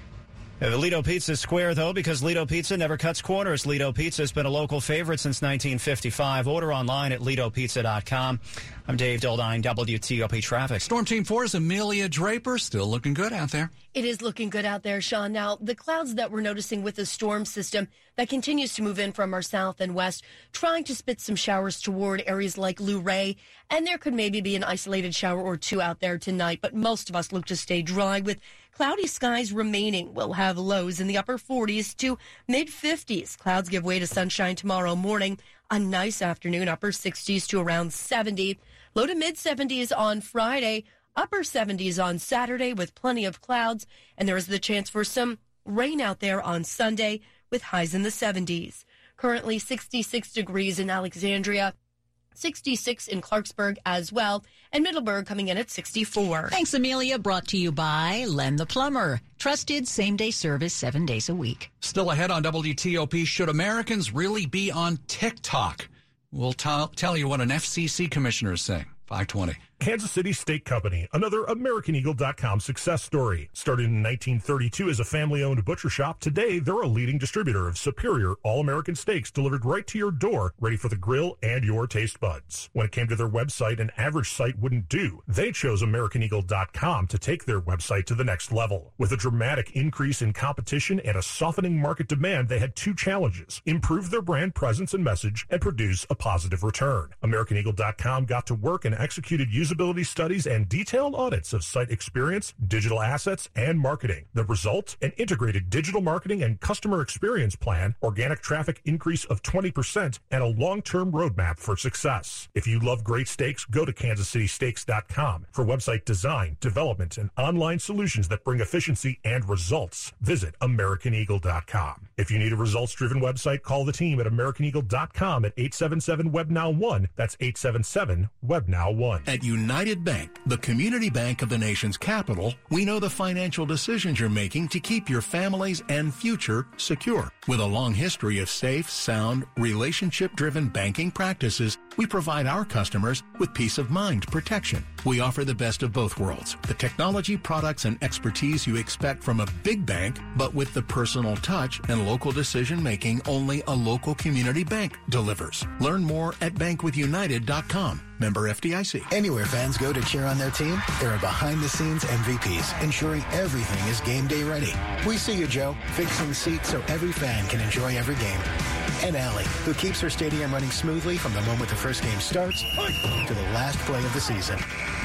Ledo Pizza Square, though, because Ledo Pizza never cuts corners. Ledo Pizza has been a local favorite since 1955. Order online at LedoPizza.com. I'm Dave Dildine, WTOP Traffic. Storm Team 4's Amelia Draper still looking good out there. It is looking good out there, Sean. Now, the clouds that we're noticing with the storm system that continues to move in from our south and west, trying to spit some showers toward areas like Luray, and there could maybe be an isolated shower or two out there tonight, but most of us look to stay dry with Cloudy skies remaining. We'll have lows in the upper 40s to mid 50s. Clouds give way to sunshine tomorrow morning. A nice afternoon, upper 60s to around 70. Low to mid 70s on Friday. Upper 70s on Saturday with plenty of clouds. And there is the chance for some rain out there on Sunday with highs in the 70s. Currently 66 degrees in Alexandria. 66 in Clarksburg as well, and Middleburg coming in at 64. Thanks, Amelia. Brought to you by Len the Plumber. Trusted same day service seven days a week. Still ahead on WTOP, should Americans really be on TikTok? We'll t- tell you what an FCC commissioner is saying. 520. Kansas City Steak Company, another AmericanEagle.com success story. Started in 1932 as a family owned butcher shop, today they're a leading distributor of superior all American steaks delivered right to your door, ready for the grill and your taste buds. When it came to their website, an average site wouldn't do. They chose AmericanEagle.com to take their website to the next level. With a dramatic increase in competition and a softening market demand, they had two challenges improve their brand presence and message and produce a positive return. AmericanEagle.com got to work and executed usability studies and detailed audits of site experience, digital assets, and marketing. The result? An integrated digital marketing and customer experience plan, organic traffic increase of 20%, and a long-term roadmap for success. If you love great steaks, go to kansascitysteaks.com for website design, development, and online solutions that bring efficiency and results. Visit americaneagle.com. If you need a results-driven website, call the team at americaneagle.com at 877-WebNow1. That's 877-WebNow1. At United Bank, the community bank of the nation's capital, we know the financial decisions you're making to keep your families and future secure. With a long history of safe, sound, relationship-driven banking practices, we provide our customers with peace of mind protection. We offer the best of both worlds, the technology, products, and expertise you expect from a big bank, but with the personal touch and local decision making only a local community bank delivers. Learn more at bankwithunited.com. Member FDIC. Anywhere fans go to cheer on their team, there are behind the scenes MVPs ensuring everything is game day ready. We see you, Joe, fixing seats so every fan can enjoy every game. And Allie, who keeps her stadium running smoothly from the moment the first game starts to the last play of the season.